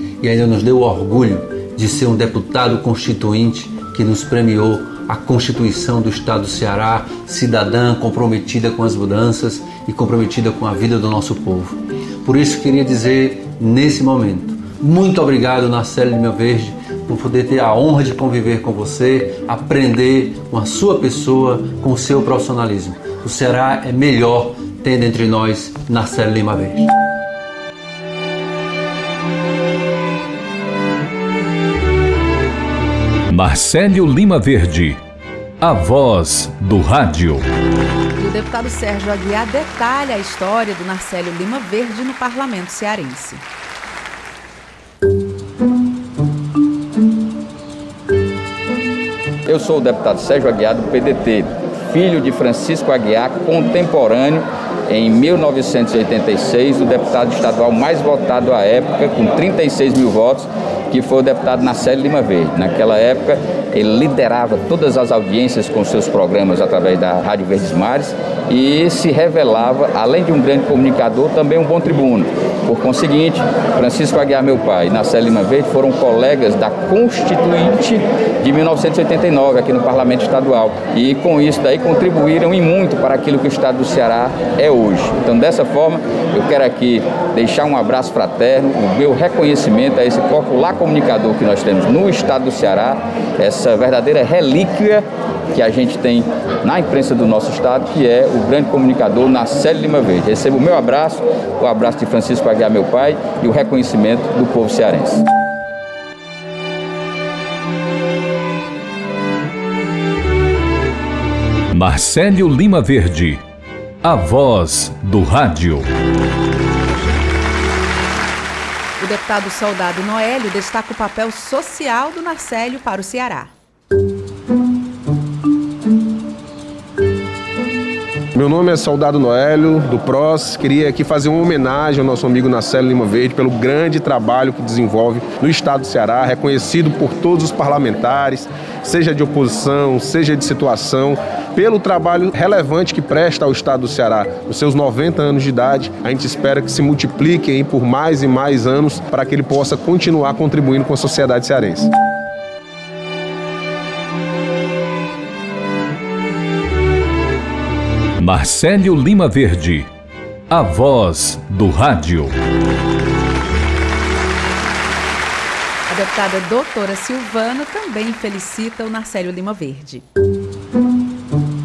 E ainda nos deu o orgulho de ser um deputado constituinte que nos premiou a Constituição do Estado do Ceará, cidadã comprometida com as mudanças e comprometida com a vida do nosso povo. Por isso queria dizer nesse momento, muito obrigado Nacelle Lima Verde por poder ter a honra de conviver com você, aprender com a sua pessoa, com o seu profissionalismo. O Ceará é melhor tendo entre nós Narcélio Lima Verde. Marcelo Lima Verde, a voz do rádio. E o deputado Sérgio Aguiar detalha a história do Narcélio Lima Verde no parlamento cearense. Eu sou o deputado Sérgio Aguiar do PDT, filho de Francisco Aguiar, contemporâneo em 1986, o deputado estadual mais votado à época, com 36 mil votos, que foi o deputado Nacélio Lima Verde. Naquela época, ele liderava todas as audiências com seus programas através da Rádio Verdes Mares e se revelava, além de um grande comunicador, também um bom tribuno. Por conseguinte, Francisco Aguiar, meu pai, e Nacélio Lima Verde foram colegas da Constituinte de 1989 aqui no Parlamento Estadual e com isso daí contribuíram e muito para aquilo que o Estado do Ceará é hoje. Então, dessa forma, eu quero aqui deixar um abraço fraterno, o meu reconhecimento a esse popular comunicador que nós temos no Estado do Ceará, essa verdadeira relíquia que a gente tem na imprensa do nosso estado, que é o grande comunicador Nacélio Lima Verde. Recebo o meu abraço, o abraço de Francisco Aguiar, meu pai, e o reconhecimento do povo cearense. Marcelo Lima Verde, a voz do rádio. Deputado soldado Noélio destaca o papel social do Narcélio para o Ceará. Meu nome é Soldado Noélio, do PROS. Queria aqui fazer uma homenagem ao nosso amigo Nacélio Lima Verde pelo grande trabalho que desenvolve no estado do Ceará, reconhecido por todos os parlamentares, seja de oposição, seja de situação, pelo trabalho relevante que presta ao estado do Ceará. Nos seus 90 anos de idade, a gente espera que se multiplique por mais e mais anos para que ele possa continuar contribuindo com a sociedade cearense. Marcelo Lima Verde, a voz do rádio. A deputada doutora Silvana também felicita o Narcélio Lima Verde.